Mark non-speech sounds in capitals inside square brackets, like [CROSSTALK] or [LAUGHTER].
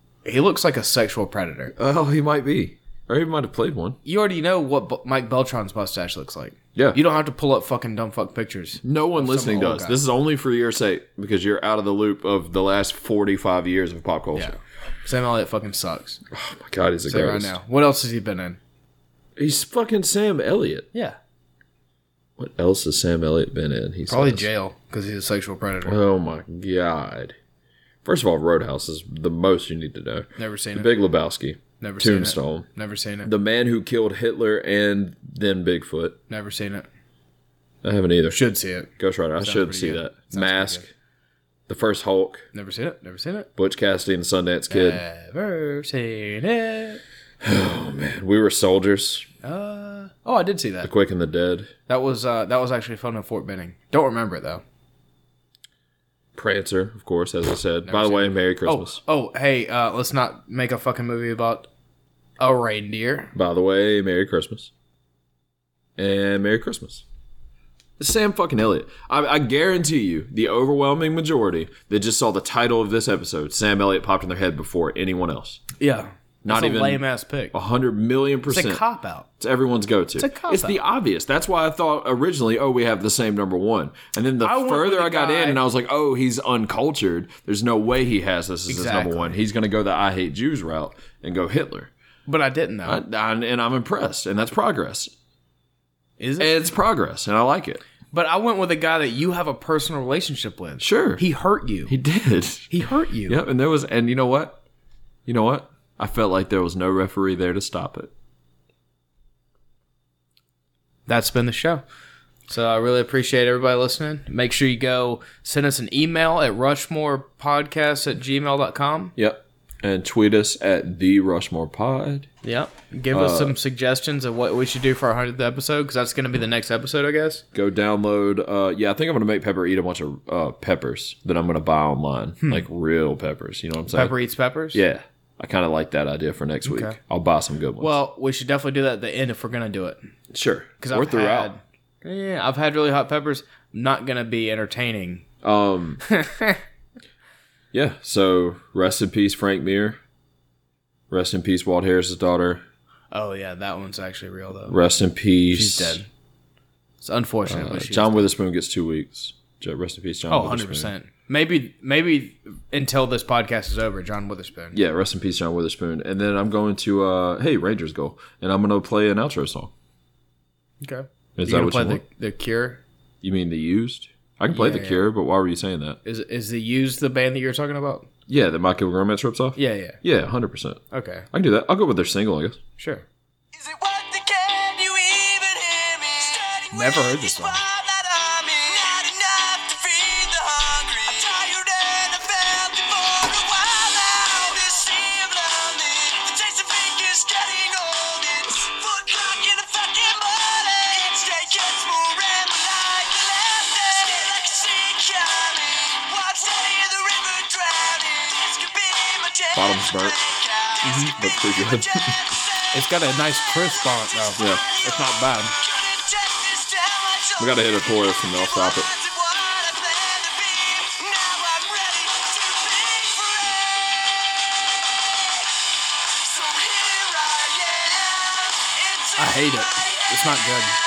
he looks like a sexual predator. Oh, he might be. Or he might have played one. You already know what B- Mike Beltran's mustache looks like. Yeah. You don't have to pull up fucking dumb fuck pictures. No one listening old does. guy. This is only for your sake because you're out of the loop of the last 45 years of pop culture. Sam Elliott fucking sucks. Oh my god, he's a Say it right greatest. now. What else has he been in? He's fucking Sam Elliott. Yeah. What else has Sam Elliott been in? He's Probably jail because he's a sexual predator. Oh my god. First of all, Roadhouse is the most you need to know. Never seen The it. Big Lebowski, Never seen it. Tombstone, Never seen it. The Man Who Killed Hitler, and then Bigfoot. Never seen it. I haven't either. Should see it. Ghost Rider. I should pretty see good. that. Sounds Mask, pretty the first Hulk, Never seen it. Never seen it. Butch Cassidy and the Sundance Kid. Never seen it. We were soldiers. Uh, oh, I did see The that. Quick and the Dead. That was uh, that was actually filmed in Fort Benning. Don't remember it though. Prancer, of course, as I said. By the seen way, Merry Oh, Christmas. oh, hey, uh, let's not make a fucking movie about a reindeer. By the way, Merry Christmas. And Merry Christmas. Sam fucking Elliott. I, I guarantee you, the overwhelming majority that just saw the title of this episode, Sam Elliott popped in their head before anyone else. Yeah, Not That's even- a lame ass pick. A hundred million It's a percent. cop out. It's everyone's go to. It's a cop the obvious. That's why I thought originally, oh, we have the same number one. And then the I went with further the I got guy- in, and I was like, oh, he's uncultured. There's no way he has this as his Exactly. number one. He's going to go the I hate Jews route and go Hitler. But I didn't though. I, I- and I'm impressed. And that's progress. Is it? And it's progress. And I like it. but I went with a guy that you have a personal relationship with. Sure. He hurt you. He He, did. [LAUGHS] hurt you. Yep. And there was, and you know what? You know what? I felt like there was no referee there to stop it. that's been the show. So I really appreciate everybody listening. Make sure you go send us an email at rushmorepodcast at gmail.com. Yep. And tweet us at the Rushmore Pod. Yep. Give Uh, us some suggestions of what we should do for our 100th episode because that's going to be the next episode, I guess. Go download. Uh, yeah, I think I'm gonna make Pepper eat a bunch of uh, peppers that I'm gonna buy online, like real Hmm. peppers. You know what I'm saying? Pepper Eats Peppers. Yeah, I kind of like that idea for next week. I'll buy some good ones. Well, we should definitely do that at the end if we're going to do it. sure. Because Or I've throughout. had Yeah, I've had really hot peppers. Not gonna be entertaining. [LAUGHS] Um, yeah. So rest in peace, Frank Muir. Rest in peace, Walt Harris's daughter. Oh yeah, that one's actually real though. Rest in peace. She's dead. It's unfortunate, Uh, but she's John Witherspoon gets two weeks. J- Rest in peace, John. Oh, Witherspoon. 100 percent. Maybe maybe until this podcast is over, John Witherspoon. Yeah, rest in peace, John Witherspoon. And then I'm going to uh, hey Rangers goal, and I'm gonna play an outro song. Okay. Is that you gonna what play you want? the, the Cure? You mean the used? I can play Yeah, the yeah. Cure, but why were you saying that? Is is the Used the band that you're talking about? Yeah, the My Chemical Romance rips off. Yeah, yeah. yeah, hundred percent. Okay, I can do that. I'll go with their single, I guess. sure. Is it what the can you even hear me? Starting Never with heard this this song. one that I'm in. Not enough to feed the hungry. I'm tired and I felt it for a while now. This sea of lonely. The taste of ink is getting old. It's foot clock in the fucking morning. Each day gets more rambling. Still I can see it coming. Watch steady in the river drowning. This could be my chance Bottom's to burnt. Mm-hmm. break out. This could That's pretty be my good. [LAUGHS] chance to It's got a nice crisp on it though. Yeah. It's not bad. We gotta hit a chorus and they'll stop it. I hate it. It's not good.